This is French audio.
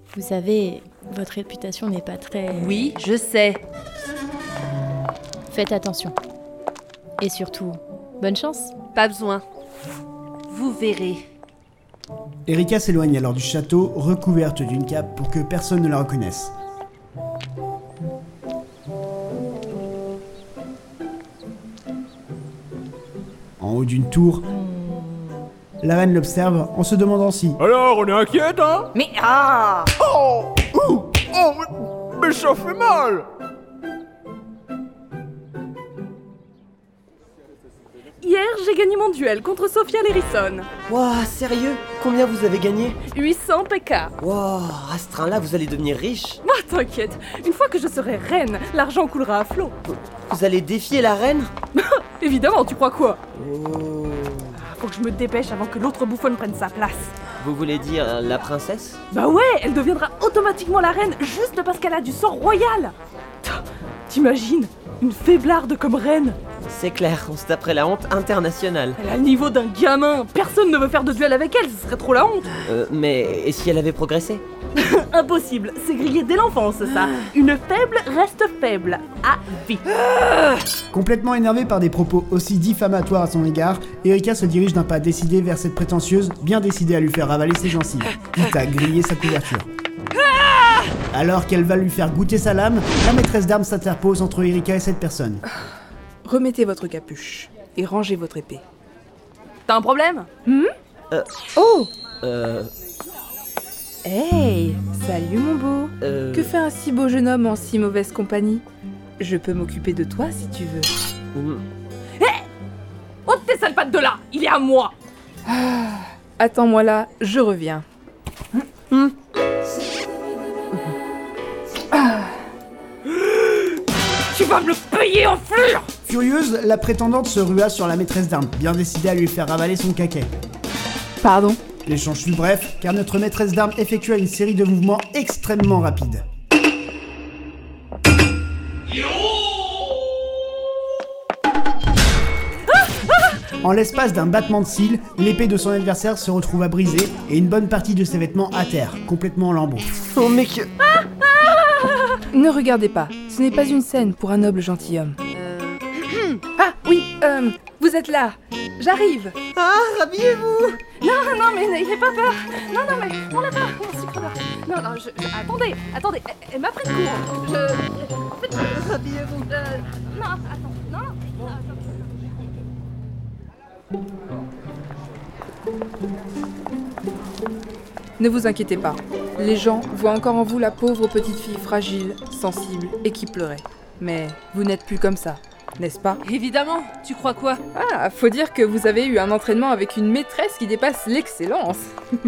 Vous savez, votre réputation n'est pas très... Oui, je sais. Faites attention. Et surtout, bonne chance. Pas besoin. Vous verrez. Erika s'éloigne alors du château, recouverte d'une cape pour que personne ne la reconnaisse. En haut d'une tour, la reine l'observe en se demandant si, Alors, on est inquiète, hein Mais ah Oh Ouh Oh Mais ça fait mal Hier, j'ai gagné mon duel contre Sophia Lerison. Wouah, sérieux Combien vous avez gagné 800 PK. Wouah, à ce train-là, vous allez devenir riche. Bah, Ah, t'inquiète, une fois que je serai reine, l'argent coulera à flot. Vous allez défier la reine Évidemment, tu crois quoi Oh. Ah, Faut que je me dépêche avant que l'autre bouffonne prenne sa place. Vous voulez dire euh, la princesse Bah ouais, elle deviendra automatiquement la reine juste parce qu'elle a du sang royal. Tain, T'imagines Une faiblarde comme reine. C'est clair, on se taperait la honte internationale. Elle a le niveau d'un gamin. Personne ne veut faire de duel avec elle, ce serait trop la honte. Euh, mais et si elle avait progressé Impossible, c'est grillé dès l'enfance ça. Une faible reste faible. À vie. complètement énervée par des propos aussi diffamatoires à son égard, Erika se dirige d'un pas décidé vers cette prétentieuse, bien décidée à lui faire avaler ses gencives, quitte à griller sa couverture. Alors qu'elle va lui faire goûter sa lame, la maîtresse d'armes s'interpose entre Erika et cette personne. Remettez votre capuche et rangez votre épée. T'as un problème Oh Euh, Hey Salut mon beau euh, Que fait un si beau jeune homme en si mauvaise compagnie Je peux m'occuper de toi si tu veux. hmm, Ôte tes sales pattes de là, il est à moi. Ah, Attends-moi là, je reviens. Tu vas me le payer en fleurs Furieuse, la prétendante se rua sur la maîtresse d'armes, bien décidée à lui faire avaler son caquet. Pardon L'échange fut bref, car notre maîtresse d'armes effectua une série de mouvements extrêmement rapides. En l'espace d'un battement de cils, l'épée de son adversaire se retrouva brisée et une bonne partie de ses vêtements à terre, complètement en lambeaux. Oh mais que... Ne regardez pas, ce n'est pas une scène pour un noble gentilhomme. Ah oui, euh, vous êtes là J'arrive Ah, rhabillez-vous Non, non, mais n'ayez pas peur Non, non, mais on l'a pas On s'y croit pas. Non, non, je, je- Attendez, attendez, elle, elle m'a pris de court Je... faites- Euh, non, attends, non, non non, attends. Ne vous inquiétez pas, les gens voient encore en vous la pauvre petite fille fragile, sensible et qui pleurait. Mais vous n'êtes plus comme ça, n'est-ce pas Évidemment, tu crois quoi Ah, faut dire que vous avez eu un entraînement avec une maîtresse qui dépasse l'excellence.